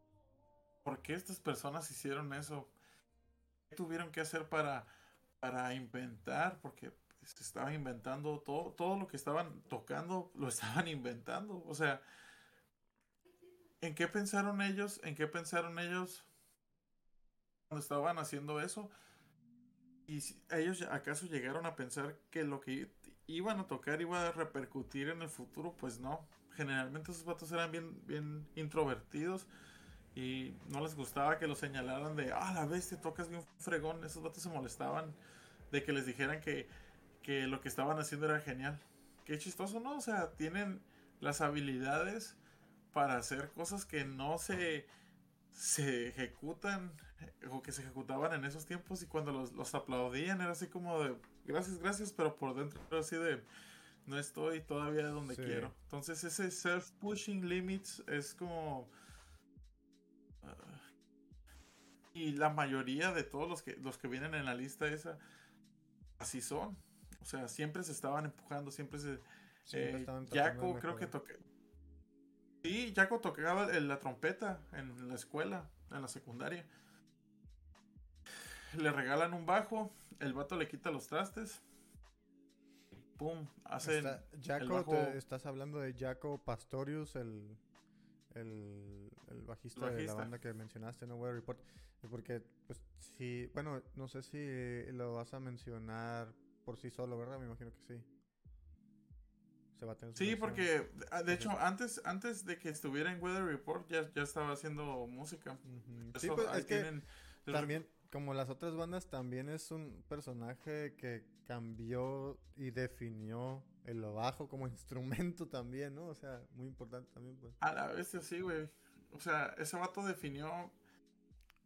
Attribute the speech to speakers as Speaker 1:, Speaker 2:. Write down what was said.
Speaker 1: ¿por qué estas personas hicieron eso? ¿Qué tuvieron que hacer para, para inventar? Porque se estaban inventando todo, todo lo que estaban tocando, lo estaban inventando. O sea, ¿en qué pensaron ellos? ¿En qué pensaron ellos cuando estaban haciendo eso? ¿Y ellos acaso llegaron a pensar que lo que iban a tocar iba a repercutir en el futuro? Pues no. Generalmente esos vatos eran bien, bien introvertidos y no les gustaba que los señalaran de, ah, la bestia, tocas bien fregón. Esos vatos se molestaban de que les dijeran que, que lo que estaban haciendo era genial. Qué chistoso, ¿no? O sea, tienen las habilidades para hacer cosas que no se, se ejecutan o que se ejecutaban en esos tiempos y cuando los, los aplaudían era así como de gracias, gracias, pero por dentro era así de no estoy todavía donde quiero. Entonces ese self-pushing limits es como... y la mayoría de todos los que, los que vienen en la lista esa, así son. O sea, siempre se estaban empujando, siempre se... Eh, Jaco creo que toque... Sí, Jaco tocaba la trompeta en la escuela, en la secundaria le regalan un bajo, el vato le quita los trastes. Pum, hace
Speaker 2: Jaco, estás hablando de Jaco Pastorius, el, el, el bajista, de la banda que mencionaste, ¿no? Weather Report. Porque, pues, sí, bueno, no sé si lo vas a mencionar por sí solo, ¿verdad? Me imagino que sí.
Speaker 1: Se va a tener sí, porque, ah, de hecho, antes, antes de que estuviera en Weather Report, ya, ya estaba haciendo música.
Speaker 2: sí, pues, es que también como las otras bandas, también es un personaje que cambió y definió el bajo como instrumento también, ¿no? O sea, muy importante también, pues.
Speaker 1: A la vez sí, güey. O sea, ese vato definió.